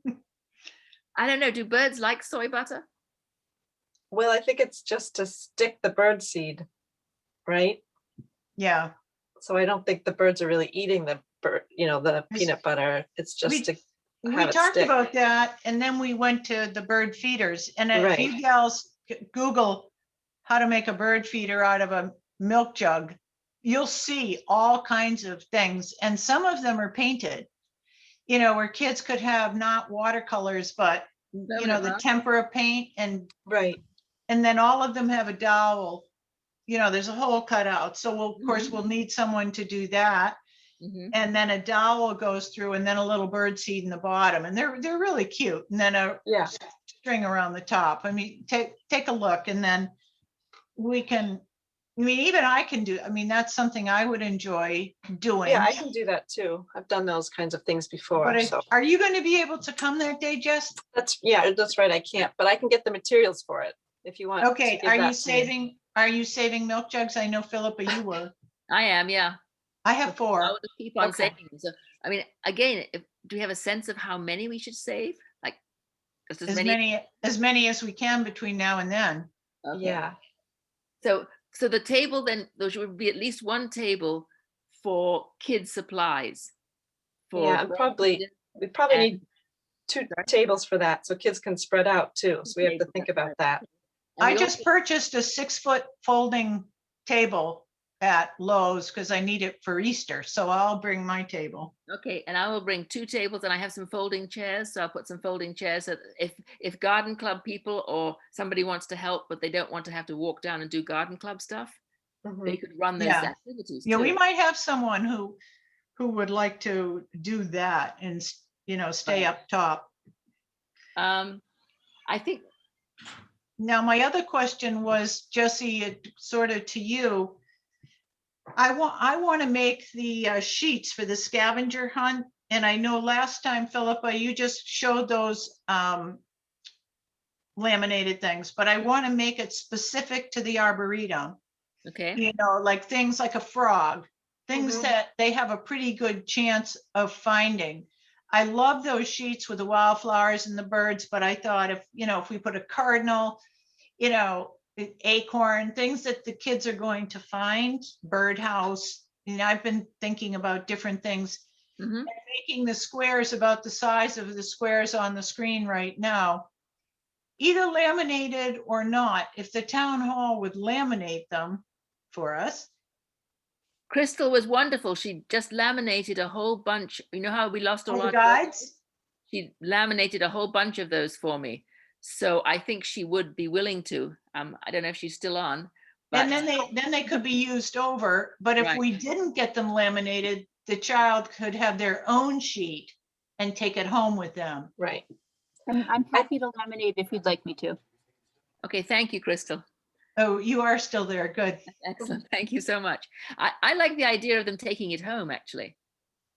I don't know. Do birds like soy butter? Well, I think it's just to stick the bird seed, right? Yeah, So I don't think the birds are really eating the bird, you know, the Yes. peanut butter. It's We- just to, we Have it talked stick. about that and then we went to the bird feeders and if you Right. gals g- Google how to make a bird feeder out of a milk jug, you'll see all kinds of things and some of them are painted. You know, where kids could have not watercolors, but you know, the tempera paint and right. And then all of them have a dowel. You know, there's a hole cut out. So we'll, of Mm-hmm. course, we'll need someone to do that. Mhm. And then a dowel goes through and then a little bird seed in the bottom. And they're, they're really cute. And then a Yeah. string around the top. I mean, take, take a look and then we can, I mean, even I can do, I mean, that's something I would enjoy doing. Yeah, I can do that too. I've done those kinds of things But before. I- So are you going to be able to come that day, Jess? that's, yeah, that's right. I can't, but I can get the materials for it if you want. to Okay, give that are you to me. saving, are you saving milk jugs? I know Philippa, you were. I am, yeah. I have four. I would just keep on Okay. saving. them. So, I mean, again, if, do we have a sense of how many we should save? Like, just as as many? many, as many as we can between now and then. Okay. Yeah, So, so the table then, there should be at least one table for kids' supplies. for Yeah, and bird probably feeders we probably and- need two tables for that so kids can spread out too. So we have to Tables, think that's right. about that. and I we also- just purchased a six foot folding table at Lowe's because I need it for Easter. So I'll bring my table. Okay, and I will bring two tables and I have some folding chairs, so I'll put some folding chairs. So that if, if garden club people or somebody wants to help, but they don't want to have to walk down and do garden club stuff, they Mhm. could run those Mm-hmm. Yeah. activities. Yeah, we too. might have someone who, who would like to do that and, s- you know, stay up top. Um, I think, Now, my other question was, Jesse, it sort of to you. I want, I want to make the uh, sheets for the scavenger hunt. And I know last time, Philippa, you just showed those um, laminated things, but I want to make it specific to the Arboretum. okay, You know, like things like a frog, things Mhm. that they have a pretty good chance of finding. I love those sheets with the wildflowers and the birds, but I thought if, you know, if we put a cardinal, you know, a- acorn, things that the kids are going to find, birdhouse, you know, I've been thinking about different things. mhm, Making the squares about the size of the squares on the screen right now. Either laminated or not, if the town hall would laminate them for us. Crystal was wonderful. She just laminated a whole bunch. You know how we lost all All our the jobs? guides, She laminated a whole bunch of those for me. So I think she would be willing to. Um, I don't know if she's still on. but- and then they, then they could be used over, but if Right. we didn't get them laminated, the child could have their own sheet and take it home with them. Right. I'm, I'm happy to laminate if you'd like me to. Okay, thank you, Crystal. Oh, you are still there, good. Excellent. Thank you so much. I, I like the idea of them taking it home, actually.